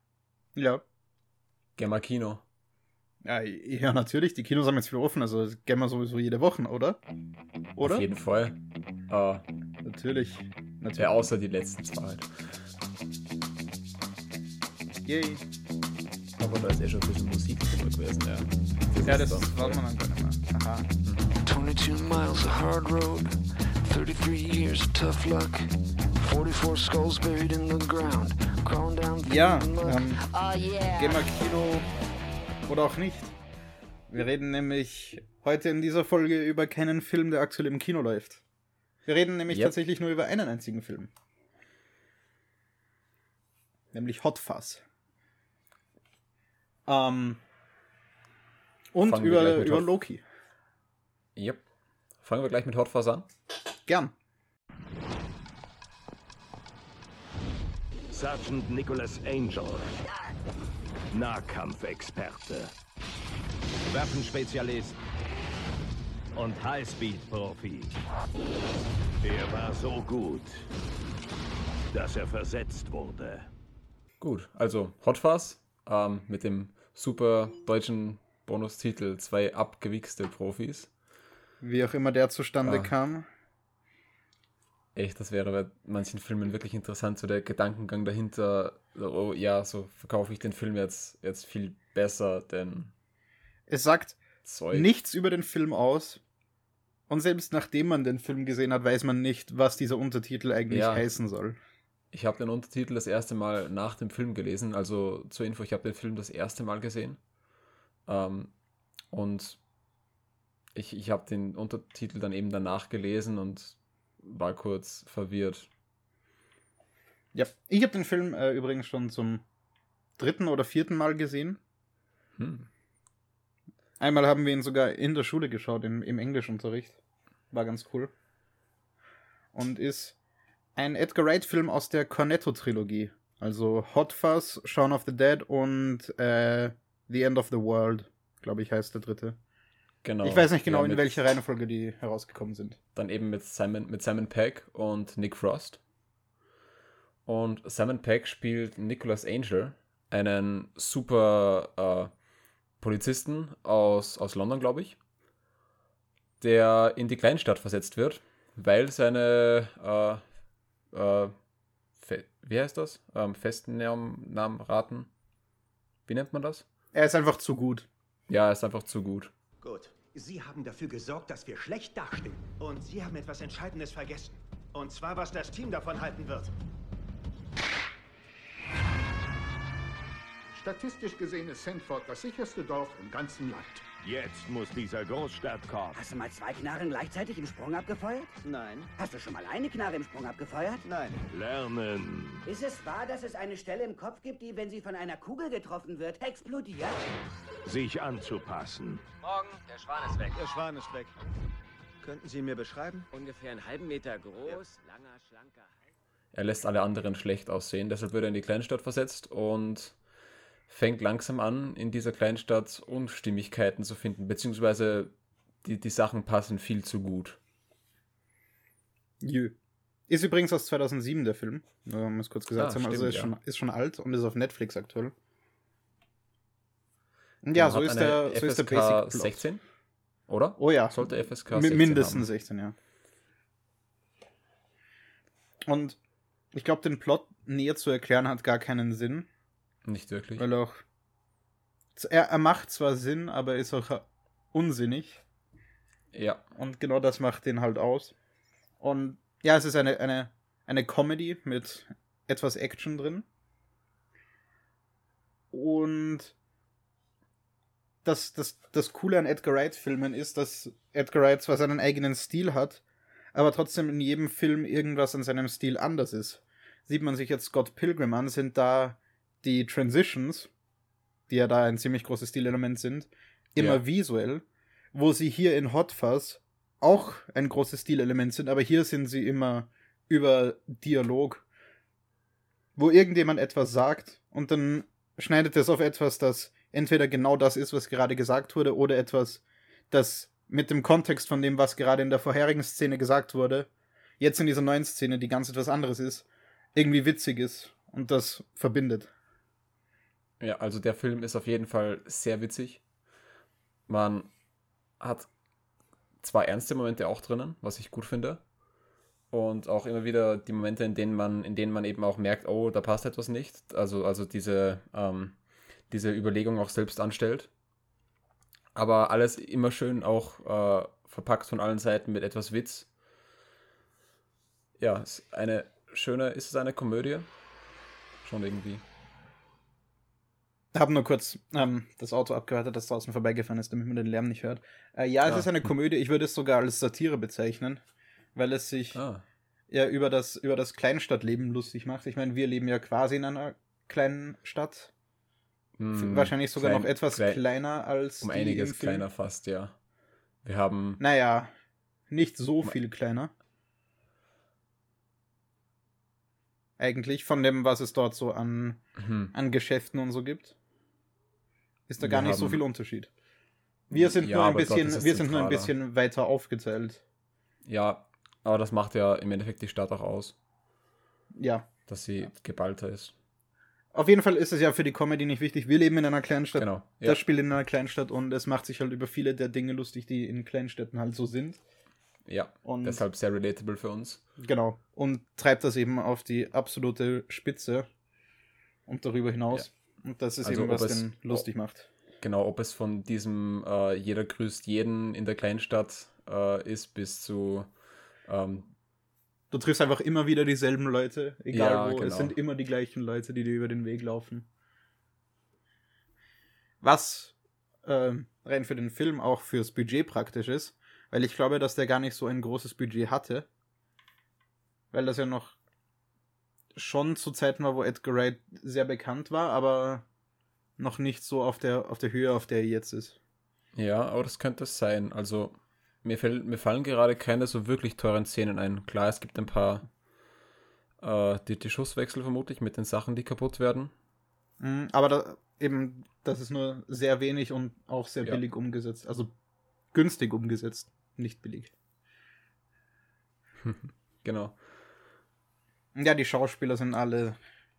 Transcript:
Ja. geh mal Kino. Ja, ja, natürlich. Die Kinos haben jetzt wieder offen, also das gehen wir sowieso jede Woche, oder? Oder? Auf jeden Fall. Äh, Natürlich. Natürlich. ja, außer die letzten zwei. Yay. Aber da ist eh schon ein bisschen Musik drüber gewesen, ja. Ja, das ist war man dann gar nicht mehr. Aha. 22 miles of hard road, 33 years of tough luck, 44 skulls buried in the ground, Ja, mud. ähm, wir Kino oder auch nicht. Wir reden nämlich heute in dieser Folge über keinen Film, der aktuell im Kino läuft. Wir reden nämlich Yep. tatsächlich nur über einen einzigen Film. Nämlich Hot Fuzz. Ähm, und Fangen über, über Loki. Yep. Fangen wir gleich mit Hot Fuzz an. Gern. Sergeant Nicholas Angel. Nahkampfexperte. Waffenspezialist. Und Highspeed-Profi. Er war so gut, dass er versetzt wurde. Gut, also Hot Fuzz ähm, mit dem super deutschen Bonustitel Zwei abgewichste Profis. Wie auch immer der zustande Ah. kam. Echt, das wäre bei manchen Filmen wirklich interessant, so der Gedankengang dahinter. Oh ja, so verkaufe ich den Film jetzt, jetzt viel besser, denn Es sagt Zeug. nichts über den Film aus. Und selbst nachdem man den Film gesehen hat, weiß man nicht, was dieser Untertitel eigentlich Ja. heißen soll. Ich habe den Untertitel das erste Mal nach dem Film gelesen. Also zur Info, ich habe den Film das erste Mal gesehen. Ähm, und ich, ich habe den Untertitel dann eben danach gelesen und war kurz verwirrt. Ja, ich habe den Film äh, übrigens schon zum dritten oder vierten Mal gesehen. Hm. Einmal haben wir ihn sogar in der Schule geschaut, im, im Englischunterricht. War ganz cool. Und ist ein Edgar Wright-Film aus der Cornetto-Trilogie. Also Hot Fuzz, Shaun of the Dead und äh, The End of the World, glaube ich, heißt der dritte. Genau. Ich weiß nicht genau, Ja, in welcher Reihenfolge die herausgekommen sind. Dann eben mit Simon, mit Simon Pegg und Nick Frost. Und Simon Pegg spielt Nicholas Angel, einen super äh, Polizisten aus, aus London, glaube ich, der in die Kleinstadt versetzt wird, weil seine, äh, äh, wie heißt das? Ähm, Festnahmraten. Wie nennt man das? Er ist einfach zu gut. Ja, er ist einfach zu gut. Gut. Sie haben dafür gesorgt, dass wir schlecht dastehen. Und Sie haben etwas Entscheidendes vergessen. Und zwar, was das Team davon halten wird. Statistisch gesehen ist Sandford das sicherste Dorf im ganzen Land. Jetzt muss dieser Großstadtkorb. Hast du mal zwei Knarren gleichzeitig im Sprung abgefeuert? Nein. Hast du schon mal eine Knarre im Sprung abgefeuert? Nein. Lernen. Ist es wahr, dass es eine Stelle im Kopf gibt, die, wenn sie von einer Kugel getroffen wird, explodiert? Sich anzupassen. Morgen, der Schwan ist weg. Der Schwan ist weg. Könnten Sie ihn mir beschreiben? Ungefähr einen halben Meter groß, langer, schlanker. Er lässt alle anderen schlecht aussehen, deshalb wird er in die Kleinstadt versetzt und fängt langsam an, in dieser Kleinstadt Unstimmigkeiten zu finden, beziehungsweise die, die Sachen passen viel zu gut. Jö. Ist übrigens aus 2007 der Film. Nur um es kurz gesagt Ah, zu haben. Also stimmt, ist, ja. schon, ist schon alt und ist auf Netflix aktuell. Und ja, so ist, der, so ist der FSK Basic Plot. 16, oder? Oh ja. Sollte FSK Mi- 16 Mindestens haben. 16, ja. Und ich glaube, den Plot näher zu erklären hat gar keinen Sinn, Nicht wirklich. weil auch er, er macht zwar Sinn, aber ist auch unsinnig Ja, und genau das macht den halt aus. Und ja, es ist eine, eine, eine Comedy mit etwas Action drin. Und das, das, das Coole an Edgar Wright-Filmen ist, dass Edgar Wright zwar seinen eigenen Stil hat, aber trotzdem in jedem Film irgendwas an seinem Stil anders ist. Sieht man sich jetzt Scott Pilgrim an, sind da die Transitions, die ja da ein ziemlich großes Stilelement sind, immer Ja. visuell, wo sie hier in Hot Fuzz auch ein großes Stilelement sind, aber hier sind sie immer über Dialog, wo irgendjemand etwas sagt und dann schneidet es auf etwas, das entweder genau das ist, was gerade gesagt wurde, oder etwas, das mit dem Kontext von dem, was gerade in der vorherigen Szene gesagt wurde, jetzt in dieser neuen Szene, die ganz etwas anderes ist, irgendwie witzig ist Und das verbindet. Ja, also der Film ist auf jeden Fall sehr witzig. Man hat zwei ernste Momente auch drinnen, was ich gut finde. Und auch immer wieder die Momente, in denen man, in denen man eben auch merkt, oh, da passt etwas nicht. Also, also diese, ähm, diese Überlegung auch selbst anstellt. Aber alles immer schön auch äh, verpackt von allen Seiten mit etwas Witz. Ja, ist eine schöne, ist es eine Komödie? Schon irgendwie. Ich habe nur kurz ähm, das Auto abgewartet, das draußen vorbeigefahren ist, damit man den Lärm nicht hört. Äh, ja, es Ah. ist eine Komödie. Ich würde es sogar als Satire bezeichnen, weil es sich Ah, ja über das, über das Kleinstadtleben lustig macht. Ich meine, wir leben ja quasi in einer kleinen Stadt. hm, Wahrscheinlich sogar klein- noch etwas klein- kleiner als Um einiges kleiner fast, ja. Wir haben, Naja, nicht so viel kleiner. Eigentlich von dem, was es dort so an, hm, an Geschäften und so gibt, ist da Wir gar nicht so viel Unterschied. Wir sind Ja, nur ein bisschen, es wir sind nur ein bisschen weiter aufgeteilt. ja, aber das macht ja im Endeffekt die Stadt auch aus, Ja. dass sie geballter ist. Auf jeden Fall ist es ja für die Comedy nicht wichtig. Wir leben in einer Kleinstadt. Genau. Ja. Das spielt in einer Kleinstadt und es macht sich halt über viele der Dinge lustig, die in Kleinstädten halt so sind. ja. Und Deshalb sehr relatable für uns. genau. Und treibt das eben auf die absolute Spitze und darüber hinaus. Und das ist Also eben, was es- den lustig macht. Genau, ob es von diesem äh, jeder grüßt jeden in der Kleinstadt äh, ist, bis zu ähm, Du triffst einfach immer wieder dieselben Leute, egal Ja, wo. genau. Es sind immer die gleichen Leute, die dir über den Weg laufen. Was ähm, rein für den Film auch fürs Budget praktisch ist, weil ich glaube, dass der gar nicht so ein großes Budget hatte. Weil das ja noch schon zu Zeiten war, wo Edgar Wright sehr bekannt war, aber noch nicht so auf der, auf der Höhe, auf der er jetzt ist. Ja, aber das könnte es sein. Also, mir, fällt, mir fallen gerade keine so wirklich teuren Szenen ein. Klar, es gibt ein paar äh, die, die Schusswechsel vermutlich mit den Sachen, die kaputt werden. Mhm, aber da, eben, das ist nur sehr wenig und auch sehr Ja. billig umgesetzt. Also günstig umgesetzt, nicht billig. Genau. Ja, die Schauspieler sind alle,